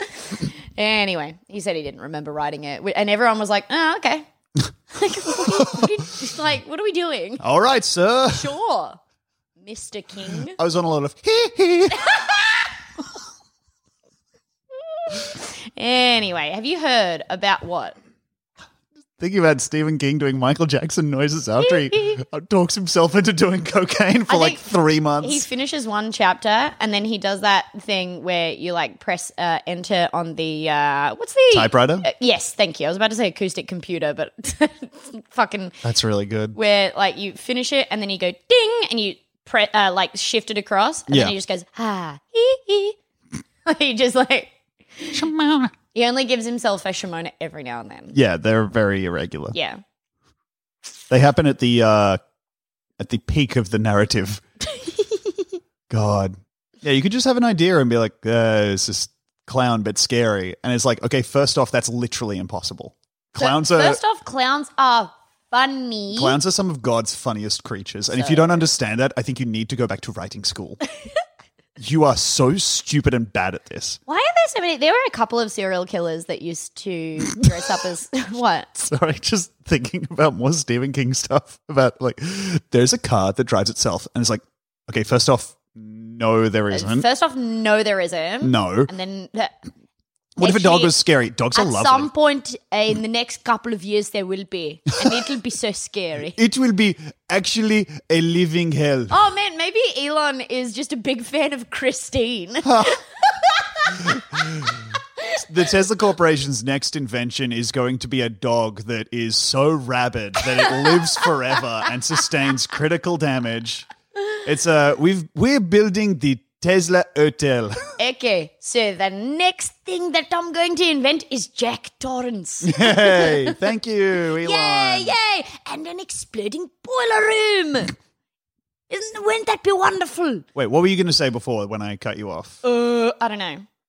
Anyway, he said he didn't remember writing it, Wh- and everyone was like, "Oh, okay." like, what are you- it's like, what are we doing? all right, sir. Sure, Mister King. I was on a lot of hee hee. Anyway, have you heard about what? Thinking about Stephen King doing Michael Jackson noises after he uh, talks himself into doing cocaine for I like think three He months. finishes one chapter, and then he does that thing where you like press uh, enter on the uh, what's the Typewriter? Uh, yes, thank you. I was about to say acoustic computer, but fucking That's really good. where like you finish it and then you go ding and you pre- uh, like shift it across and Yeah. then he just goes ah hee hee. Like, he just like he only gives himself a Shimona every now and then. Yeah, they're very irregular. Yeah. They happen at the uh at the peak of the narrative. God. Yeah, you could just have an idea and be like, uh, it's this clown but scary. And it's like, okay, first off, that's literally impossible. Clowns are First off, clowns are funny. clowns are some of God's funniest creatures. And if you don't understand that, I think you need to go back to writing school. you are so stupid and bad at this. Why are there so many? There were a couple of serial killers that used to dress up as what? Sorry, just thinking about more Stephen King stuff about like there's a car that drives itself and it's like, okay, first off, no, there isn't. First off, no, there isn't. No. And then uh, What if a dog Actually, was scary? Dogs are at lovely. some point uh, in the next couple of years, there will be, and it'll be so scary. it will be actually a living hell. Oh man, maybe Elon is just a big fan of Christine. The Tesla Corporation's next invention is going to be a dog that is so rabid that it lives forever and sustains critical damage. It's a we've we're building the Tesla Hotel. okay, so the next thing that I'm going to invent is Jack Torrance. hey, thank you, Elon. yay, yay! And an exploding boiler room. Isn't wouldn't that be wonderful? Wait, what were you going to say before when I cut you off? Uh, I don't know.